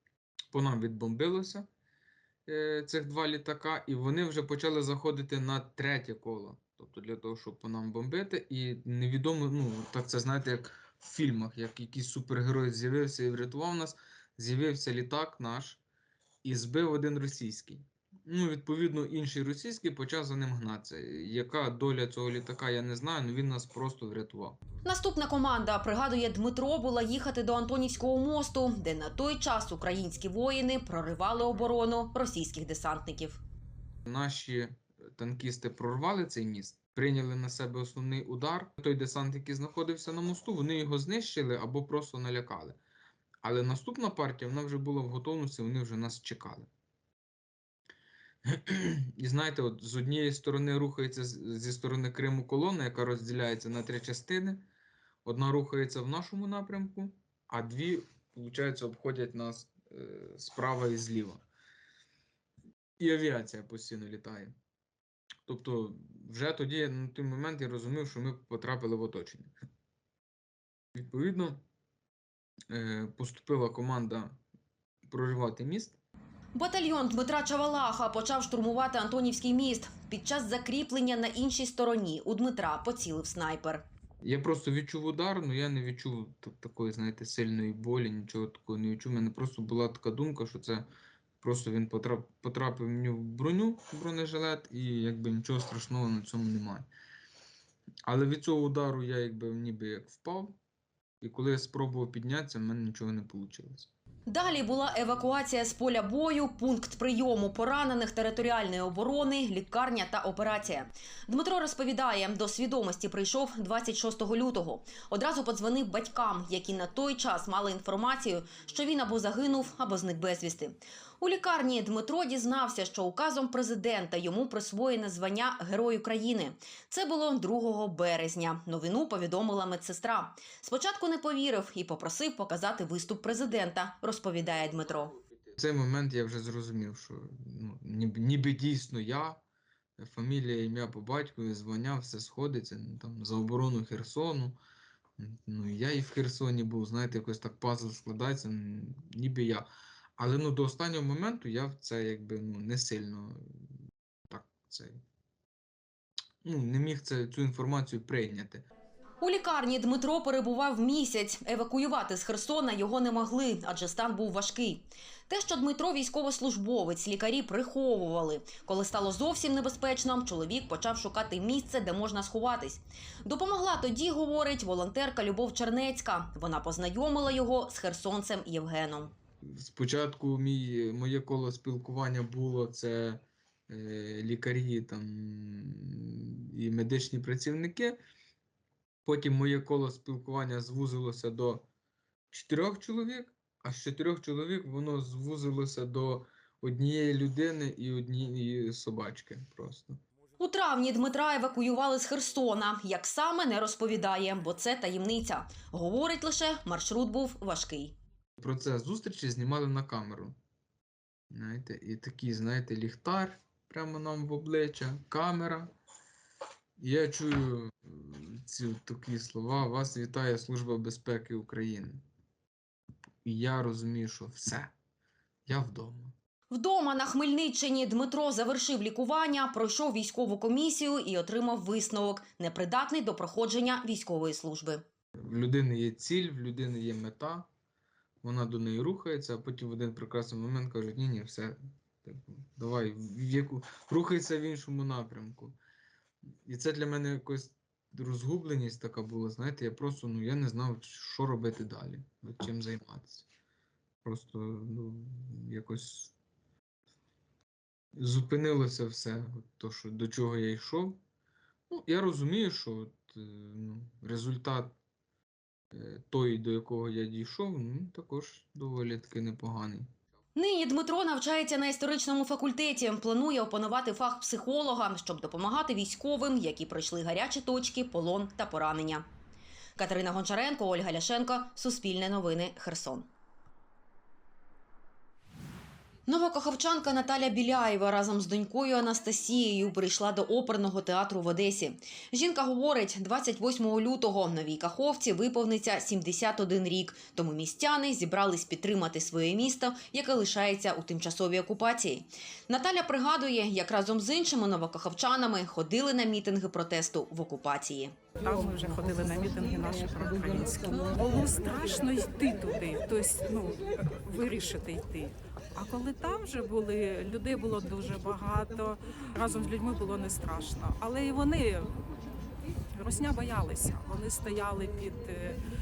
по нам відбомбилося е, цих два літака, і вони вже почали заходити на третє коло. Тобто для того, щоб по нам бомбити, і невідомо, ну так це знаєте, як в фільмах, як якийсь супергерой з'явився і врятував нас, з'явився літак наш і збив один російський. Ну, відповідно, інший російський почав за ним гнатися. Яка доля цього літака, я не знаю, але він нас просто врятував. Наступна команда, пригадує Дмитро, була їхати до Антонівського мосту, де на той час українські воїни проривали оборону російських десантників. Наші танкісти прорвали цей міст, прийняли на себе основний удар. Той десант, який знаходився на мосту, вони його знищили або просто налякали. Але наступна партія вона вже була в готовності, вони вже нас чекали. І знаєте, от з однієї сторони рухається зі сторони Криму колона, яка розділяється на три частини. Одна рухається в нашому напрямку, а дві, виходить, обходять нас е, справа і зліва. І авіація постійно літає. Тобто, вже тоді, на той момент, я розумів, що ми потрапили в оточення. Відповідно, е, поступила команда проривати міст. Батальйон Дмитра Чавалаха почав штурмувати Антонівський міст. Під час закріплення на іншій стороні у Дмитра поцілив снайпер. Я просто відчув удар, але я не відчув такої, знаєте, сильної болі, нічого такого не відчув. У мене просто була така думка, що це просто він потрап, потрапив мені в броню, бронежилет, і якби нічого страшного на цьому немає. Але від цього удару я якби ніби як впав, і коли я спробував піднятися, в мене нічого не вийшло. Далі була евакуація з поля бою, пункт прийому поранених територіальної оборони, лікарня та операція. Дмитро розповідає, до свідомості прийшов 26 лютого. Одразу подзвонив батькам, які на той час мали інформацію, що він або загинув, або зник безвісти. У лікарні Дмитро дізнався, що указом президента йому присвоєне звання Герой України. Це було 2 березня. Новину повідомила медсестра. Спочатку не повірив і попросив показати виступ президента, розповідає Дмитро. В цей момент я вже зрозумів, що ну, ніби, ніби дійсно я, фамілія, ім'я по батькові, звання, все сходиться ну, там, за оборону Херсону. Ну, я і в Херсоні був, знаєте, якось так пазл складається, ніби я. Але ну, до останнього моменту я в це якби ну, не сильно так, це, ну, не міг це, цю інформацію прийняти. У лікарні Дмитро перебував місяць. Евакуювати з Херсона його не могли, адже стан був важкий. Те, що Дмитро військовослужбовець, лікарі приховували. Коли стало зовсім небезпечно, чоловік почав шукати місце, де можна сховатись. Допомогла тоді, говорить волонтерка Любов Чернецька. Вона познайомила його з херсонцем Євгеном. Спочатку мій, моє коло спілкування було це е, лікарі там, і медичні працівники. Потім моє коло спілкування звузилося до чотирьох чоловік, а з чотирьох чоловік воно звузилося до однієї людини і однієї собачки просто. У травні Дмитра евакуювали з Херсона. Як саме не розповідає, бо це таємниця. Говорить лише, маршрут був важкий. Процес зустрічі знімали на камеру. Знаєте, і такий, знаєте, ліхтар прямо нам в обличчя, камера. І я чую ці такі слова. Вас вітає Служба безпеки України. І я розумію, що все. Я вдома. Вдома на Хмельниччині Дмитро завершив лікування, пройшов військову комісію і отримав висновок непридатний до проходження військової служби. В людини є ціль, в людини є мета, вона до неї рухається, а потім в один прекрасний момент кажуть, ні, ні, все, типу, давай, в яку рухайся в іншому напрямку. І це для мене якось розгубленість така була, знаєте, я просто ну, я не знав, що робити далі, чим займатися. Просто ну, якось зупинилося все, то, що, до чого я йшов. Ну, я розумію, що от, е, ну, результат той, до якого я дійшов, ну, також доволі таки непоганий. Нині Дмитро навчається на історичному факультеті. Планує опанувати фах психолога, щоб допомагати військовим, які пройшли гарячі точки, полон та поранення. Катерина Гончаренко, Ольга Ляшенко, Суспільне новини, Херсон. Новокоховчанка Наталя Біляєва разом з донькою Анастасією прийшла до оперного театру в Одесі. Жінка говорить, 28 лютого новій каховці виповниться 71 рік. Тому містяни зібрались підтримати своє місто, яке лишається у тимчасовій окупації. Наталя пригадує, як разом з іншими новокоховчанами ходили на мітинги протесту в окупації. Там ми вже ходили на мітинги наші проукраїнські. Було страшно йти туди, тобто ну, вирішити йти. А коли там вже були, людей було дуже багато, разом з людьми було не страшно. Але і вони Росня боялися. Вони стояли під е,